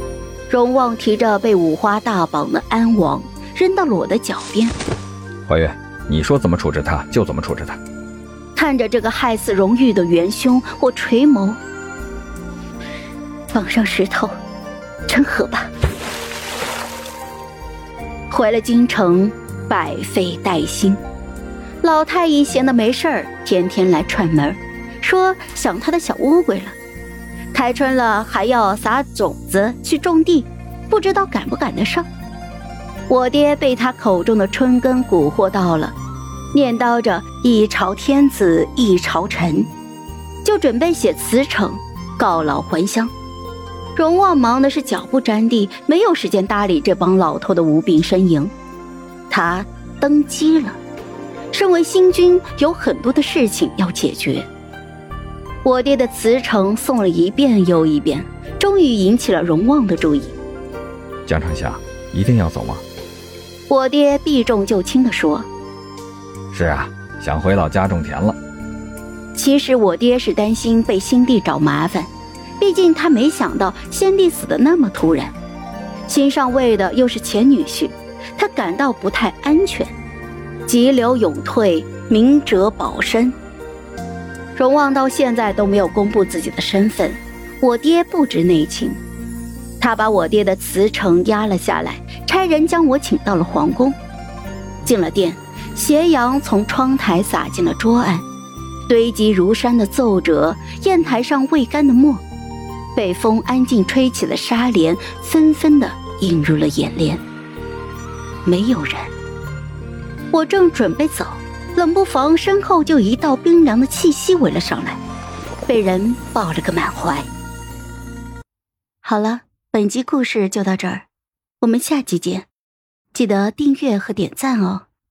荣旺提着被五花大绑的安王扔到了我的脚边。怀月，你说怎么处置他就怎么处置他。看着这个害死荣誉的元凶，我垂眸。绑上石头，成河吧。回了京城，百废待兴。老太医闲的没事儿，天天来串门，说想他的小乌龟了。开春了，还要撒种子去种地，不知道赶不赶得上。我爹被他口中的春耕蛊惑到了，念叨着一朝天子一朝臣，就准备写辞呈，告老还乡。荣旺忙的是脚不沾地，没有时间搭理这帮老头的无病呻吟。他登基了，身为新君，有很多的事情要解决。我爹的辞呈送了一遍又一遍，终于引起了荣旺的注意。江丞相，一定要走吗？我爹避重就轻地说：“是啊，想回老家种田了。”其实我爹是担心被新帝找麻烦。毕竟他没想到先帝死的那么突然，新上位的又是前女婿，他感到不太安全，急流勇退，明哲保身。荣旺到现在都没有公布自己的身份，我爹不知内情，他把我爹的辞呈压了下来，差人将我请到了皇宫。进了殿，斜阳从窗台洒进了桌案，堆积如山的奏折，砚台上未干的墨。被风安静吹起的纱帘，纷纷的映入了眼帘。没有人。我正准备走，冷不防身后就一道冰凉的气息围了上来，被人抱了个满怀。好了，本集故事就到这儿，我们下集见，记得订阅和点赞哦。